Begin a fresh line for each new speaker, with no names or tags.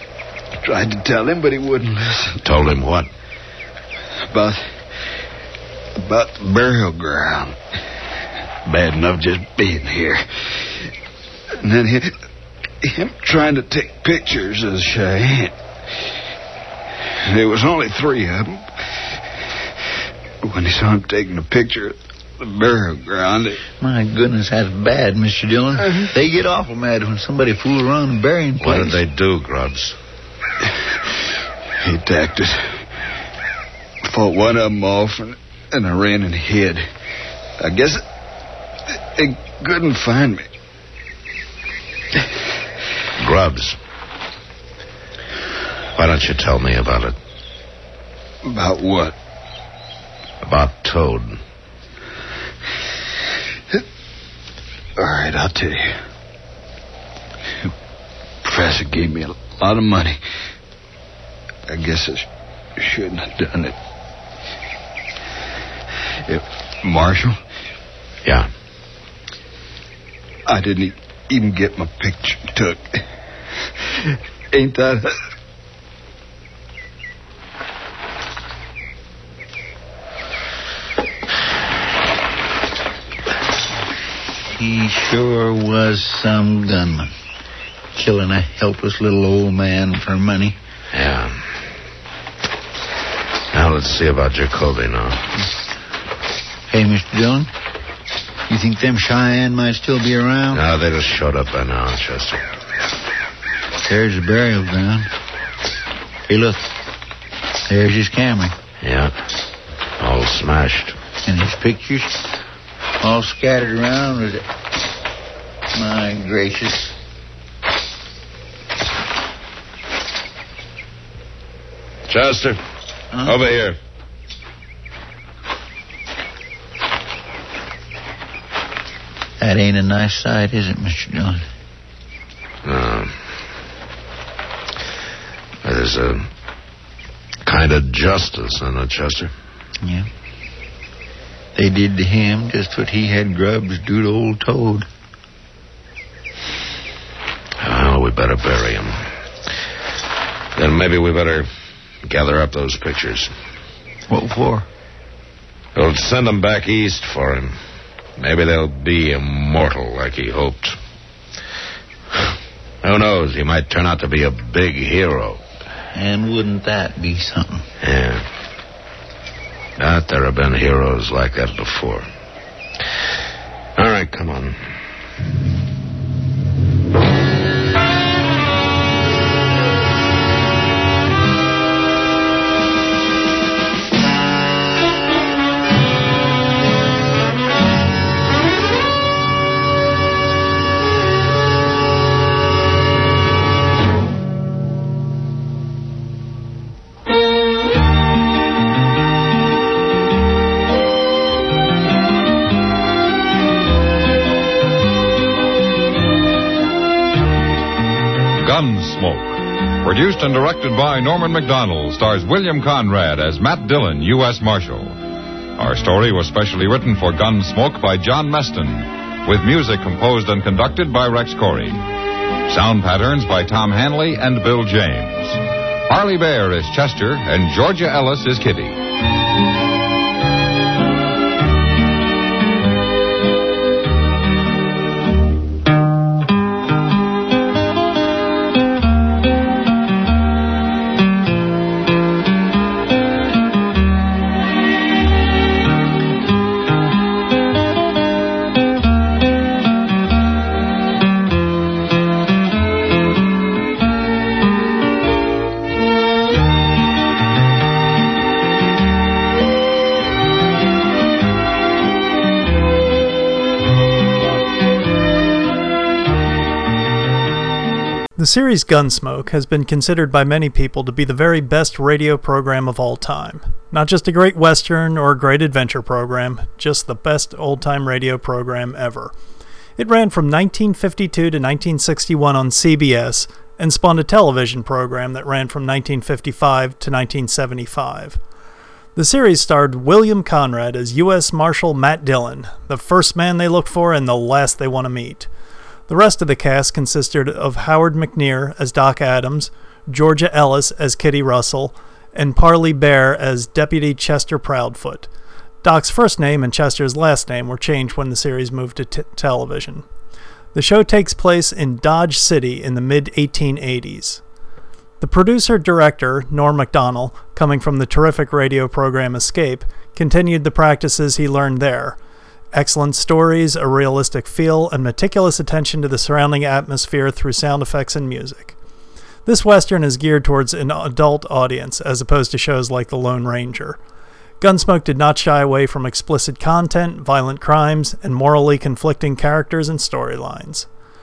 Tried to tell him, but he wouldn't listen.
Told him what?
About, about the burial ground. Bad enough just being here. And then him, him trying to take pictures of Cheyenne. There was only three of them. When he saw him taking a picture of the burial ground, it- Uh-huh.
My goodness, that's bad, Mr. Dillon. They get awful mad when somebody fools around a burying
What
place.
did they do, Grubbs?
he attacked us. Fought one of them off, and, and I ran and hid. I guess they couldn't find me.
Grubbs. Why don't you tell me about it?
About what?
About Toad.
All right, I'll tell you. Professor gave me a lot of money. I guess I sh- shouldn't have done it. If Marshall,
Yeah.
I didn't e- even get my picture took. Ain't that?
He sure was some gunman. Killing a helpless little old man for money.
Yeah. Now let's see about Jacoby now.
Hey, Mr. Dillon, you think them Cheyenne might still be around?
No, Ah, they just showed up by now, Chester.
There's the burial ground. Hey, look. There's his camera
Yeah. All smashed.
and his pictures all scattered around with it. My gracious.
Chester,
Huh?
over here.
That ain't a nice sight, is it, Mr. Dillon?
No. There's a kind of justice in it, Chester.
Yeah. They did to him just what he had Grubbs do to old Toad.
Well, Ah, we better bury him. Then maybe we better gather up those pictures.
What for?
We'll send them back east for him. Maybe they'll be immortal like he hoped. Who knows? He might turn out to be a big hero.
And wouldn't that be something?
Yeah. Not there have been heroes like that before. All right, come on.
Gunsmoke. Produced and directed by Norman McDonald, stars William Conrad as Matt Dillon, U.S. Marshal. Our story was specially written for Gunsmoke by John Meston, with music composed and conducted by Rex Corey. Sound patterns by Tom Hanley and Bill James. Harley Bear is Chester, and Georgia Ellis is Kitty.
The series Gunsmoke has been considered by many people to be the very best radio program of all time. Not just a great Western or a great adventure program, just the best old time radio program ever. It ran from 1952 to 1961 on CBS and spawned a television program that ran from 1955 to 1975. The series starred William Conrad as U.S. Marshal Matt Dillon, the first man they look for and the last they want to meet. The rest of the cast consisted of Howard McNear as Doc Adams, Georgia Ellis as Kitty Russell, and Parley Bear as Deputy Chester Proudfoot. Doc's first name and Chester's last name were changed when the series moved to t- television. The show takes place in Dodge City in the mid 1880s. The producer director, Norm MacDonald, coming from the terrific radio program Escape, continued the practices he learned there excellent stories, a realistic feel, and meticulous attention to the surrounding atmosphere through sound effects and music. This Western is geared towards an adult audience as opposed to shows like The Lone Ranger. Gunsmoke did not shy away from explicit content, violent crimes, and morally conflicting characters and storylines.